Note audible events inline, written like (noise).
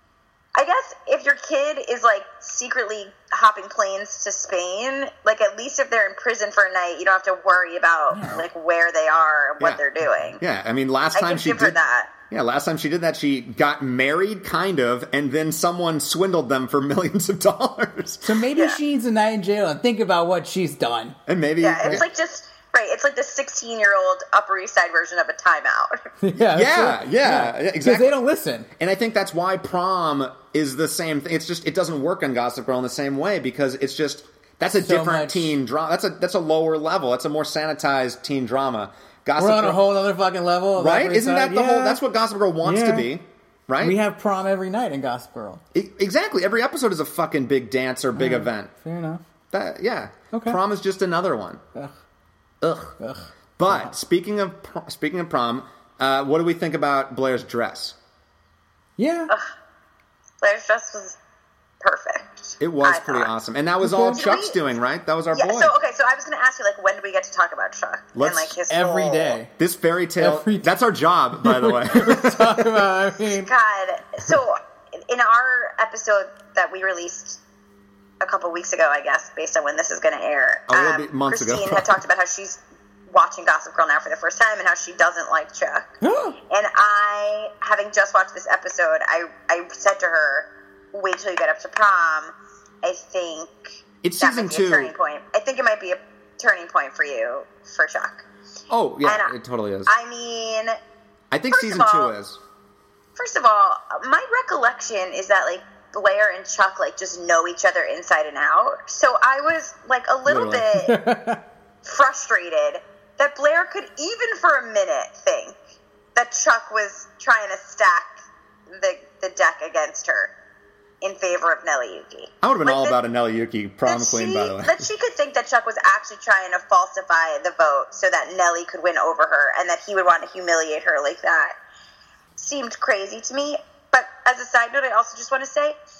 I guess if your kid is like secretly hopping planes to Spain, like at least if they're in prison for a night, you don't have to worry about like where they are and what Yeah. they're doing. Yeah, I mean, last I time can she give her did that. Yeah, last time she did that, she got married, kind of, and then someone swindled them for (laughs) millions of dollars. So maybe Yeah. she needs a night in jail and think about what she's done. (laughs) And maybe, Yeah, it's like just right. It's like the sixteen-year-old Upper East Side version of (laughs) a timeout. Yeah, that's yeah, it. yeah, Because exactly. they don't listen. and I think that's why prom is the same thing. It's just it doesn't work on Gossip Girl in the same way because it's just that's a So different much. teen drama. That's a that's a lower level. That's a more sanitized teen drama. Gossip We're on a Girl- whole other fucking level, of right? Upper East Isn't that Side. the yeah. whole? That's what Gossip Girl wants Yeah. to be, right? we have prom every night in Gossip Girl. E- exactly. Every episode is a fucking big dance or big event. Fair enough. That yeah. Okay. Prom is just another one. Ugh. Ugh. Ugh. But speaking of pr- speaking of prom, uh, what do we think about Blair's dress? Yeah, Blair's dress was perfect. It was I pretty thought. awesome, and that was all Okay. Chuck's doing, right? That was our Yeah. boy. So okay. So I was going to ask you, like, when do we get to talk about Chuck Let's- and like his every (laughs) whole- day. This fairy tale. Every- That's our (laughs) job, by the way. Talk about. I (gasps) mean, God. (laughs) So in our episode that we released a couple weeks ago, I guess, based on when this is going to air, um, Oh, it'll be months ago. Christine had talked about how she's watching Gossip Girl now for the first time and how she doesn't like Chuck. And I, having just watched this episode, I, I said to her, "Wait till you get up to prom." I think It's that season might be two. A turning point. I think it might be a turning point for you for Chuck. Oh yeah, And I- it totally is. I, I mean, think first of season two all- is. first of all, my recollection is that like Blair and Chuck like just know each other inside and out. So I was like a little Literally. bit (laughs) frustrated that Blair could even for a minute think that Chuck was trying to stack the the deck against her in favor of Nelly Yuki. I would have been Like, all that- about a Nelly Yuki prom that queen, she, by the way. That she could think that Chuck was actually trying to falsify the vote so that Nellie could win over her and that he would want to humiliate her like that seemed crazy to me. But as a side note, I also just want to say,